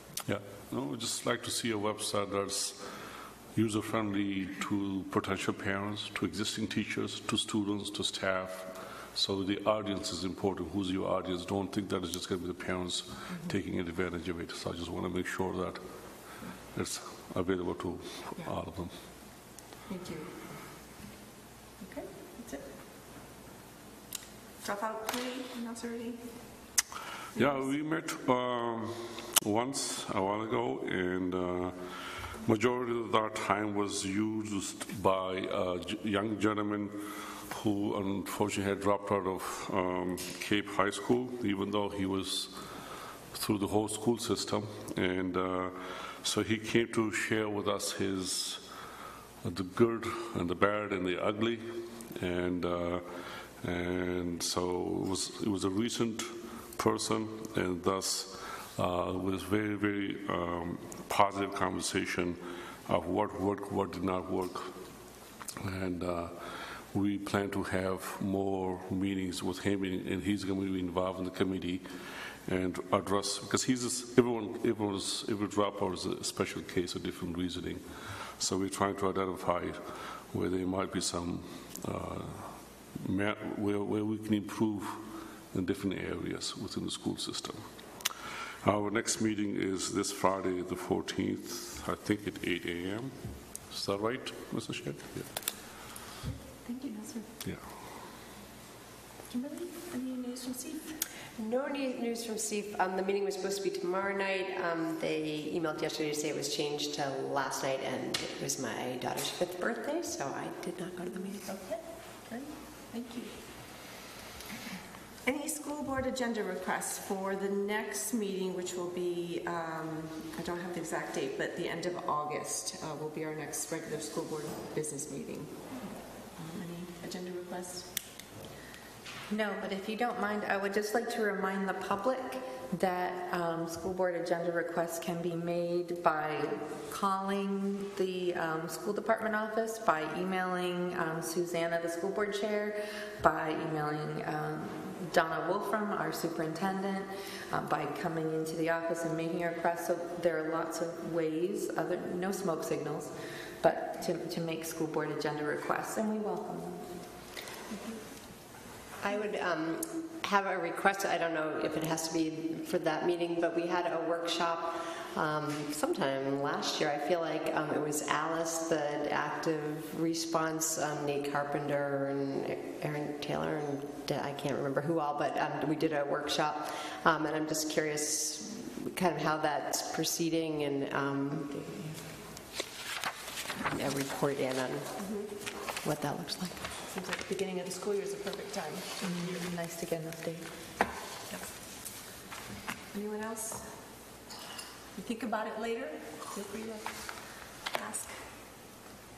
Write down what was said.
Yeah, no, we'd just like to see a website that's user-friendly to potential parents, to existing teachers, to students, to staff. So the audience is important. Who's your audience? Don't think that it's just going to be the parents mm-hmm. taking advantage of it. So I just want to make sure that it's available to all of them. Thank you. Okay, that's it. Dropout committee, announce already? Yeah, we met um, once a while ago, and uh, majority of that time was used by a young gentleman who unfortunately had dropped out of um, Cape High School, even though he was through the whole school system. And uh, so he came to share with us his the good and the bad and the ugly, and uh, and so it was it was a recent person, and thus uh, was very very um, positive conversation of what worked, what did not work, and. Uh, we plan to have more meetings with him, and he's going to be involved in the committee and address because he's everyone everyone's every dropout is a special case of different reasoning. So we're trying to identify where there might be some uh, where, where we can improve in different areas within the school system. Our next meeting is this Friday, the 14th, I think at 8 a.m. Is that right, Mr. Shedd? Yeah. Thank you, Nelson. Yeah. Kimberly, any news from Steve? No news from Steve. Um, The meeting was supposed to be tomorrow night. Um, They emailed yesterday to say it was changed to last night, and it was my daughter's fifth birthday, so I did not go to the meeting. Okay, great, thank you. Any school board agenda requests for the next meeting, which will be, um, I don't have the exact date, but the end of August uh, will be our next regular school board business meeting. Um, Any agenda requests? No, but if you don't mind, I would just like to remind the public that um, school board agenda requests can be made by calling the um, school department office, by emailing um, Susanna, the school board chair, by emailing um, Donna Wolfrom, our superintendent, uh, by coming into the office and making a request. So there are lots of ways, other, no smoke signals, but to, to make school board agenda requests, and we welcome them. I would um, have a request, I don't know if it has to be for that meeting, but we had a workshop um, sometime last year, I feel like um, it was Alice, the active response, um, Nate Carpenter and Aaron Taylor, and I can't remember who all, but um, we did a workshop, um, and I'm just curious kind of how that's proceeding and um, a report in on what that looks like. Seems like the beginning of the school year is a perfect time. Nice to get an update. Anyone else? You think about it later, feel free to ask.